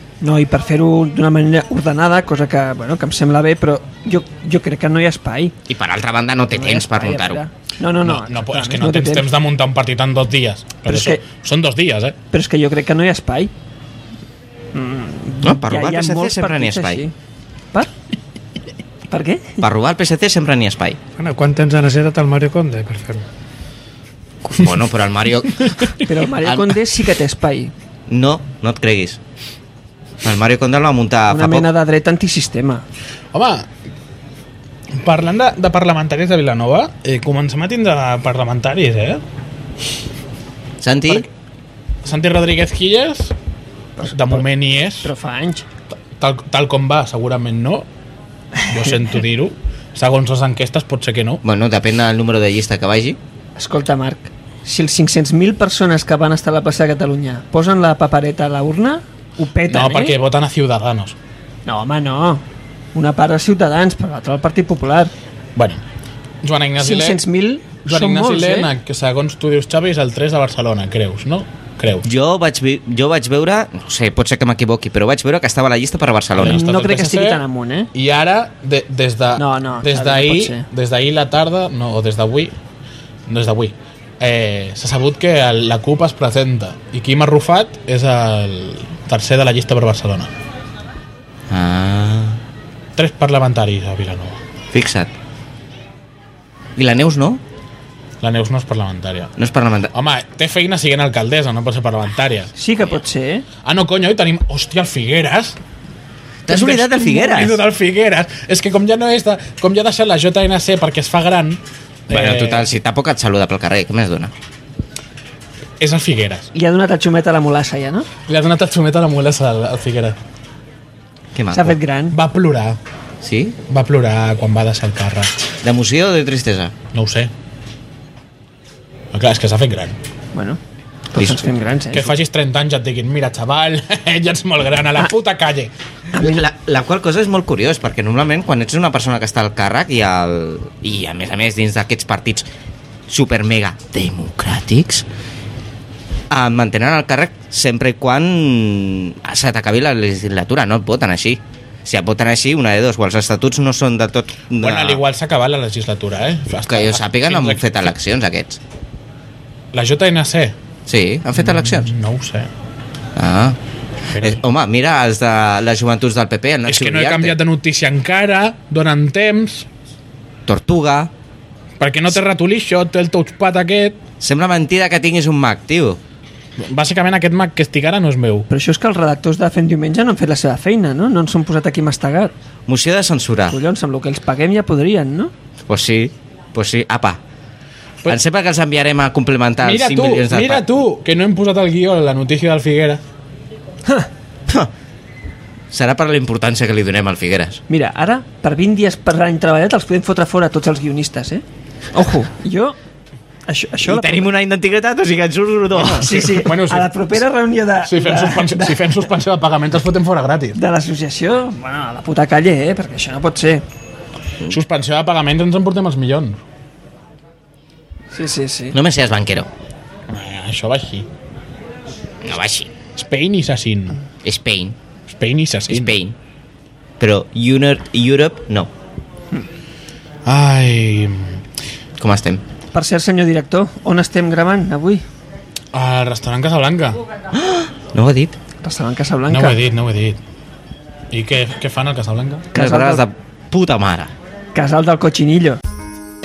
No, i per fer-ho d'una manera ordenada, cosa que, bueno, que em sembla bé, però jo, jo crec que no hi ha espai. I per altra banda no té No hi ha temps per espai, a muntar-ho. veure. No, no, no. No, no, és exactament, que no, té tens temps de muntar un partit en dos dies. Però, Però és això, que- Són dos dies, eh? Però és que jo crec que no hi ha espai. Mm. No, per robar hi ha al PSC molts sempre n'hi ha partits espai. així. Per? Per què? Per robar al PSC sempre n'hi ha espai. Bueno, quant temps ha necessitat el Mario Conde per fer-ho? Bueno, però el Mario... Però el Mario El- Conde sí que té espai. No, no et creguis. El Mario Conde el va muntar Una fa poc. mena de dret antisistema. Home, parlant de, de parlamentaris de Vilanova, eh, comencem a tindre parlamentaris, eh? Santi, Santi Rodríguez Quilles, de moment hi és. Però fa anys. Tal, tal com va, segurament no. Jo sento dir-ho. Segons les enquestes, pot ser que no. bueno, depèn del número de llista que vagi. Escolta, Marc, si els 500.000 persones que van estar a la plaça de Catalunya posen la papereta a la urna, ho peten, No, perquè eh? voten a Ciudadanos. No, home, no. Una part de Ciutadans, però l'altra del Partit Popular. Bueno, Joan Ignasi Lé- 500.000 Joan són Ignasi molts, Lena, eh? que segons tu dius, Xavi, és el 3 de Barcelona, creus, no? Creus. Jo vaig, vi- jo vaig veure, no sé, pot ser que m'equivoqui, però vaig veure que estava a la llista per a Barcelona. Estat No del crec que PSC, estigui tan amunt, eh? I ara, de, des de, No, no, des Xavi, no pot d'ahir, ser. des d'ahir la tarda, no, o des d'avui, no és d'avui, eh, s'ha sabut que el, la CUP es presenta i Quim Arrufat és el tercer de la llista per Barcelona. Ah, Tres parlamentaris a Vilanova. fixa't. I la Neus no? La Neus no és parlamentària. No és Oh, parlamentària. Home, té feina siguent alcaldessa, no pot ser parlamentària. Sí que pot ser, eh? Ah, no, conyo, i tenim... Hòstia, el Figueres! T'has oblidat del He Figueres? oblidat el Figueres. És que com ja no és de, com ja ha deixat la JNC perquè es fa gran... eh, Bueno, total, si tampoc et saluda pel carrer, què més dona? És el Figueres. Li ha donat el xumet a la mulassa, ja, no? Li ha donat el xumet a la mulassa al, al Figueres. Que S'ha fet maco. gran. Va plorar. Sí? Va plorar quan va deixar el càrrec. D'emoció o de tristesa? No ho sé. Però clar, és que s'ha fet gran. Bueno, tots ens fem grans, eh? Que facis 30 anys i et diguin mira, xaval, ja ets molt gran, a Ah. la puta calle. La, la qual cosa és molt curiós, perquè normalment quan ets una persona que està al càrrec i, el, i a més a més dins d'aquests partits super mega democràtics eh, mantenen el càrrec sempre i quan se t'acabi la legislatura, no et voten així. Si et voten així, una de dos, o els estatuts no són de tot... De... No. Bueno, a l'igual s'ha acabat la legislatura, eh? Que jo sàpiga, no Fins han a- fet eleccions, aquests. La JNC? Mm. Sí, han fet eleccions. No ho sé. Ah. Eh, home, mira els de les joventuts del PP, el Nacho És que no he Uriarte. canviat de notícia encara, donen temps, Tortuga... perquè no té ratolí això, té el touchpad aquest. Sembla mentida que tinguis un Mac, tio. Bàsicament aquest Mac que estic ara no és meu. Però això és que els redactors de Fent Diumenge no han fet la seva feina, no? No ens han posat aquí mastegat. Moció de censura. Collons, amb el que els paguem ja podrien, no? Pues sí, pues sí, apa. Pues- Pues... Em sembla que els enviarem a complementar Mira els 5 tu, milions de... mira tu, que no hem posat el guió a la notícia del Figuera. Serà per la importància que li donem al Figueres. Mira, ara, per 20 dies per any treballat, els podem fotre fora tots els guionistes, eh? Ojo, jo... Això, això I la tenim un any d'antiguitat, o sigui que ens surt dos. Sí, sí. Bueno, sí. A la propera reunió de, Si fem, de, suspensió, si fem suspensió de pagament els fotem fora gratis. de l'associació, bueno, a la puta calle, eh? Perquè això no pot ser. Suspensió de pagament ens en portem els milions. Sí, sí, sí. No me seas banquero. Eh, això va així. No va així. Spain i Sassin. Spain. Spain i Sassin. Spain. Però Unir- Europe, no. Ai... Com estem? Per cert, senyor director, on estem gravant avui? Al restaurant Casablanca. No ho he dit? Restaurant No Casablanca. ho he dit, no ho he dit. I què, què fan al Casablanca? Unes Casal braves del- de puta mare. Casal del Cochinillo.